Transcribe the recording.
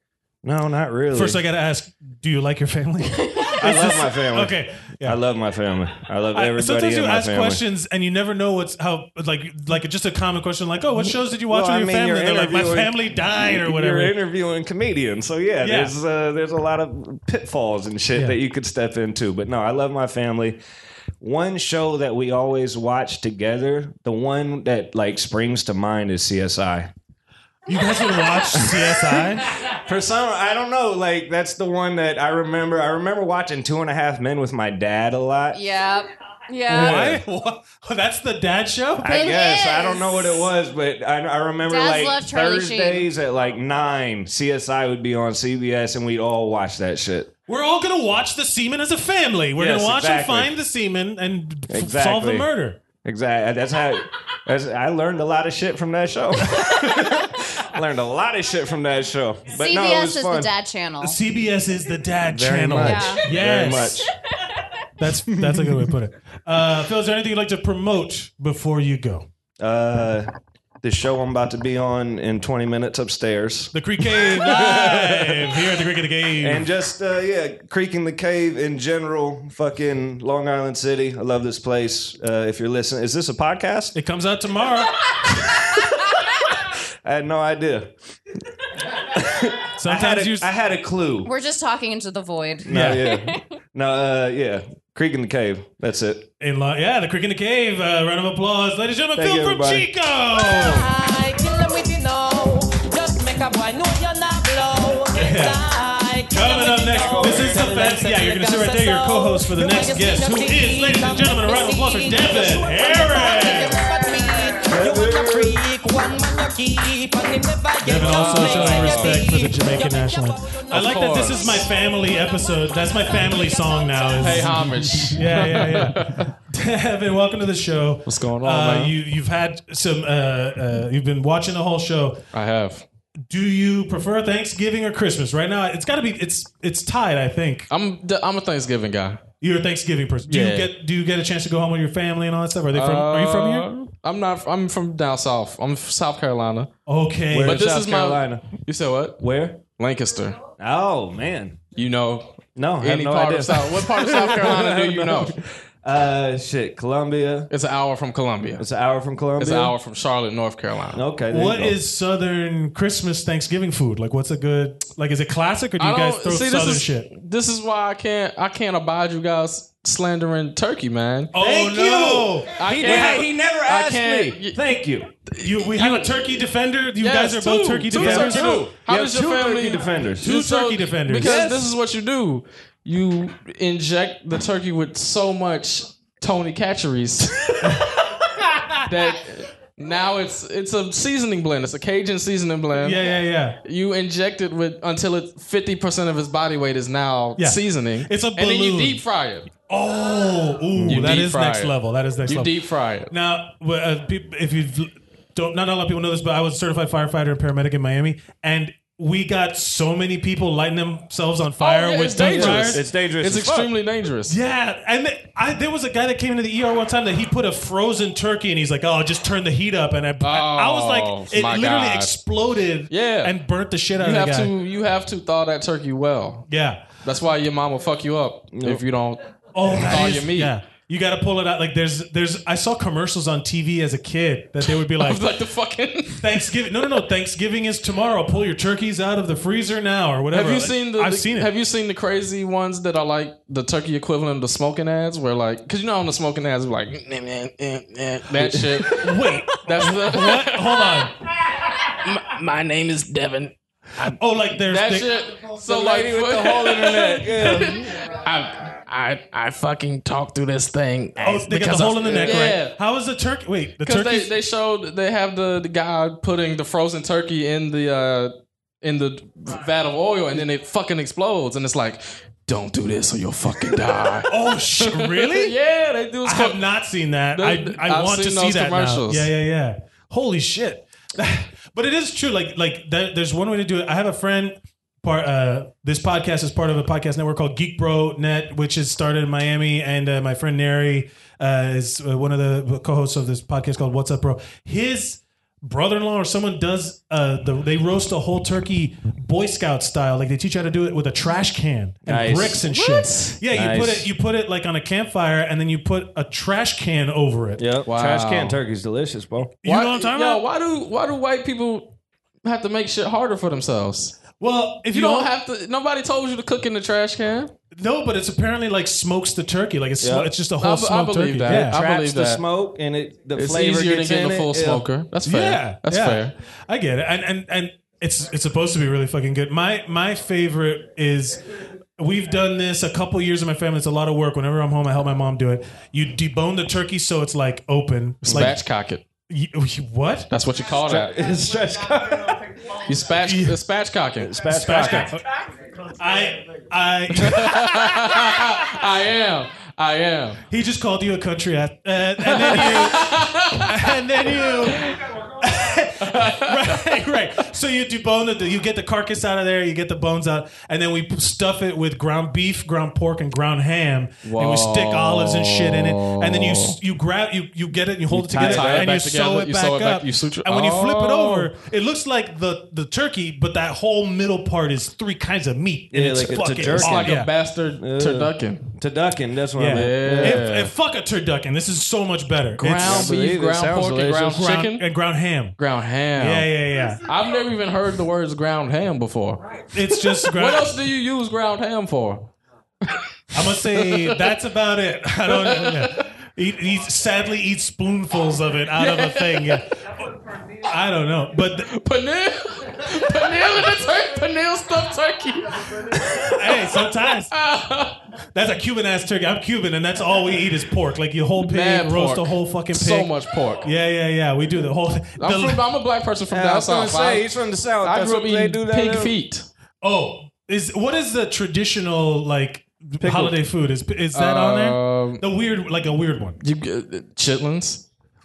No, not really. First, I got to ask, do you like your family? I love my family. okay. I love my family. I love I- everybody sometimes in you my ask family. questions and you never know what's how like like just a common question like oh what shows did you watch Well, I with your mean, family you're and they're like my interviewing- family died or You're whatever interviewing comedians, so yeah, Yeah. there's uh, there's a lot of pitfalls and shit Yeah. that you could step into. But no, I love my family. One show that we always watch together, the one that like springs to mind is CSI. you guys would watch CSI For some, I don't know. Like that's the one that I remember. I remember watching Two and a Half Men with my dad a lot. Yep. Yeah. why what? that's the dad show I It guess I is. don't know what it was, but I, I remember Dad's like love Charlie Sheen. Thursdays at like nine, CSI would be on CBS, and we'd all watch that shit. we're all gonna watch the semen as a family we're Yes, gonna watch exactly. and find the semen and f- Exactly. solve the murder Exactly. That's how. That's, I learned a lot of shit from that show. learned a lot of shit from that show. But CBS no, it was is fun. the dad channel. CBS is the dad Very channel much. Yeah. Very yes much. that's that's a good way to put it uh, Phil is there anything you'd like to promote before you go Uh, the show I'm about to be on in 20 minutes upstairs. the Creek Cave live here at the Creek of the Cave And just uh, yeah, creaking the cave in general. Fucking Long Island City. I love this place. Uh, if you're listening, is this a podcast? It comes out tomorrow. I had no idea. I had Sometimes a, you. I had a clue. We're just talking into the void. No, yeah. No, uh, yeah. Creek in the cave. That's it. In lo- yeah, the creek in the cave. Uh, round of applause, ladies and gentlemen. Phil Thank you, from everybody. Chico. I kill them with you know. Just make a boy know you're not blow. I kill 'em Coming with up you next, know. this is the best. Yeah, you're gonna sit right there. Your co-host for the next guest, who is, ladies and gentlemen, a round of applause for Devin Harris. One man, you keep on, they never get Devin also no showing place to respect for be. the Jamaican national anthem. I Of like that this is my family episode. That's my family song now. is- Pay homage. Yeah, yeah, yeah. Devin, welcome to the show. What's going on, Uh, man? you you've had some. Uh, uh, you've been watching the whole show. I have. Do you prefer Thanksgiving or Christmas? Right now, it's got to be. It's it's tied. I think. I'm I'm a Thanksgiving guy. You're a Thanksgiving person. Do Yeah. you get do you get a chance to go home with your family and all that stuff? Are they from? are you from here? Uh, I'm not. I'm from down south. I'm from South Carolina. Okay. Where in but this South is Carolina? my. You said what? Where? Lancaster. Oh man. You know. No. I have Any no part idea. of South? What part of South Carolina do you know? Uh, shit, Columbia. It's an hour from Columbia. It's an hour from Columbia. It's an hour from Charlotte, North Carolina. Okay. there you What go. is Southern Christmas Thanksgiving food? Like, what's a good like? Is it classic or do you I guys don't- throw see, Southern this is, shit? This is why I can't. I can't abide you guys slandering turkey, man. Oh no! I can't- I can't- Thank you. You, we have a turkey defender. You Yes, guys are both two. turkey Two defenders. turkey- two. How You does have your two family- turkey defenders. Two So- turkey defenders. Because Yes. this is what you do. You inject the turkey with so much Tony Catcheries that now it's it's a seasoning blend. It's a Cajun seasoning blend. Yeah, yeah, yeah. You inject it with until it fifty percent of his body weight is now Yeah. seasoning. It's a and then you balloon. deep fry it. Oh, ooh, You that deep is fry next it. level. That is next You level. deep fry it. Now, w- uh, peop- if you don't, not a lot of people know this, but I was a certified firefighter and paramedic in Miami, and we got so many people lighting themselves on fire Oh, yeah, with it's deep dangerous. fryers. It's dangerous It's as fuck. extremely dangerous. Yeah, and th- I, there was a guy that came into the ER one time that he put a frozen turkey and he's like, "Oh, just turn the heat up," and I, I was like, Oh, it my literally God. exploded, Yeah. and burnt the shit out You of have the guy. to you have to thaw that turkey well. Yeah. That's why your mom will fuck you up if you don't Oh, thaw that is- your meat. yeah. You got to pull it out. Like there's, there's. I saw commercials on TV as a kid that they would be like, like the fucking Thanksgiving. No, no, no. Thanksgiving is tomorrow. Pull your turkeys out of the freezer now or whatever. Have you Like, seen the? I've the- seen it. Have you seen the crazy ones that are like the turkey equivalent of the smoking ads, where like, because you know on the smoking ads, like eh, eh, eh, eh, that shit. Wait, that's the what? Hold on. My, my name is Devin. oh, like there's that the- shit. The So lady like with the whole internet, Um, Yeah. I I I fucking talk through this thing. Oh, they got because the of- hole in the neck, Yeah. right? How is the turkey? Wait, the Because turkey. they, they showed they have the, the guy putting the frozen turkey in the uh, in the vat of oil and then it fucking explodes and it's like, don't do this or you'll fucking die. oh shit! Really? yeah, they do. I have not seen that. The- I, I I've want to seen see those that now. commercials. Yeah, yeah, yeah. Holy shit! but it is true. Like, like there, there's one way to do it. I have a friend. Part uh, this podcast is part of a podcast network called Geek Bro Net, which is started in Miami, and uh, my friend Neri uh, is uh, one of the co-hosts of this podcast called What's Up Bro. His brother-in-law or someone does uh, the, they roast a whole turkey Boy Scout style, like they teach you how to do it with a trash can and Nice. bricks and shit. Yeah, you put Nice. it you put it like on a campfire and then you put a trash can over it. Yep. Wow. Trash can turkey's delicious, bro. You know what I'm talking yo, about? why do why do white people have to make shit harder for themselves? Well, if you, don't, don't, have to, nobody told you to cook in the trash can. no, but it's apparently like smokes the turkey. Like it's sm- Yeah. it's just a I whole b- I smoked believe turkey. that. Yeah. I Traps believe the that. smoke and it the It's flavor easier gets to get in a full it. Yeah. smoker. That's fair. Yeah, That's yeah. fair. I get it, and and and it's it's supposed to be really fucking good. My my favorite is. We've done this a couple years in my family. It's a lot of work. Whenever I'm home, I help my mom do it. You debone the turkey so it's like open. It's like Spatch cock it. you, you- what? That's what you call that. It's trash can. You spatch, yeah. spatch cock it. Trash can. I I I am. I am. he just called you a country ass, uh, and then you and then you right right. So you debone the you get the carcass out of there, you get the bones out, and then we stuff it with ground beef, ground pork, and ground ham, and we stick olives and shit in it, and then you s- you grab you you get it, you hold it tie it together, back and you together, sew it you back sew it back, up, you suture- and when you flip it Oh. over, it looks like the the turkey, but that whole middle part is three kinds of meat, and Yeah, it's like it's a fucking jerk. It's like awesome. Yeah. a bastard uh, turducken. To ducking, that's what I Yeah. meant. If- if- fuck a turducken. This is so much better. Ground It's- beef, believe it. ground Sounds pork, and ground delicious. ground, chicken. and ground ham. Ground ham. Yeah, yeah, yeah. I've never even heard the words ground ham before. It's just ground. What else do you use ground ham for? I'm gonna say that's about it. I don't know. Yeah. He, he sadly eats spoonfuls of it out of a thing. Yeah. I don't know, but th- Paneer, paneer, and a tur- paneer stuffed turkey. hey, sometimes That's a Cuban ass turkey. I'm Cuban, and that's all we eat is pork. Like you whole pig, Mad roast pork. a whole fucking pig. So much pork. Yeah, yeah, yeah. We do the whole. I'm, I'm, from, I'm a black person from Yeah, I down was gonna south. say, I- he's from the South. I That's grew up what eating they do down pig there. feet. Oh, is what is the traditional like holiday food? Is is that on there? The weird, like a weird one. Um, You get- chitlins.